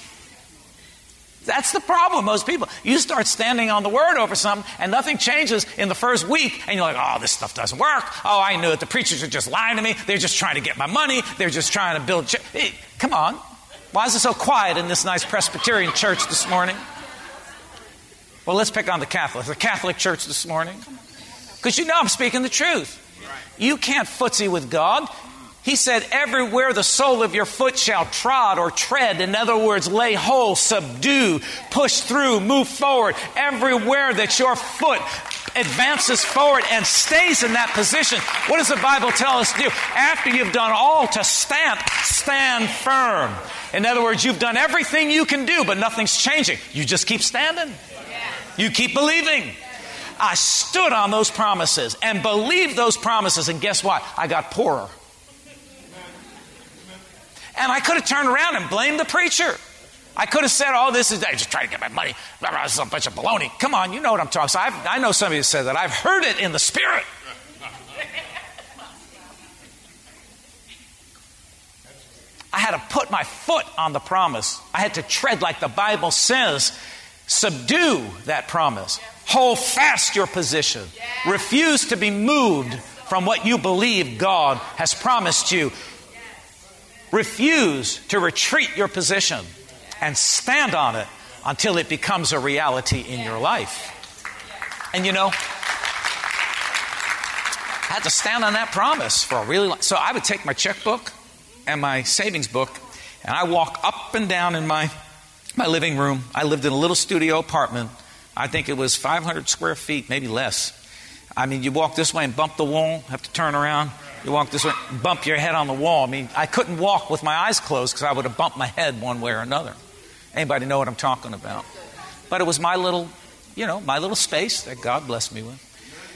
That's the problem, most people. You start standing on the word over something and nothing changes in the first week, and you're like, oh, this stuff doesn't work. Oh, I knew it. The preachers are just lying to me. They're just trying to get my money. They're just trying to build. Ch- hey, come on. Why is it so quiet in this nice Presbyterian church this morning? Well, let's pick on the Catholic, the Catholic church this morning. Because you know I'm speaking the truth. You can't footsie with God. He said, Everywhere the sole of your foot shall trod or tread, in other words, lay hold, subdue, push through, move forward, everywhere that your foot advances forward and stays in that position, what does the Bible tell us to do? After you've done all to stand, stand firm. In other words, you've done everything you can do, but nothing's changing. You just keep standing. You keep believing. I stood on those promises and believed those promises, and guess what? I got poorer. And I could have turned around and blamed the preacher. I could have said, "Oh, this is I just trying to get my money." This is a bunch of baloney. Come on, you know what I'm talking. So I've, I know somebody who said that. I've heard it in the spirit. I had to put my foot on the promise. I had to tread like the Bible says. Subdue that promise. Hold fast your position. Refuse to be moved from what you believe God has promised you. Refuse to retreat your position and stand on it until it becomes a reality in your life. And you know, I had to stand on that promise for a really long So I would take my checkbook and my savings book and I walk up and down in my my living room. I lived in a little studio apartment. I think it was 500 square feet, maybe less. I mean, you walk this way and bump the wall, have to turn around. You walk this way, bump your head on the wall. I mean, I couldn't walk with my eyes closed because I would have bumped my head one way or another. Anybody know what I'm talking about? But it was my little, you know, my little space that God blessed me with.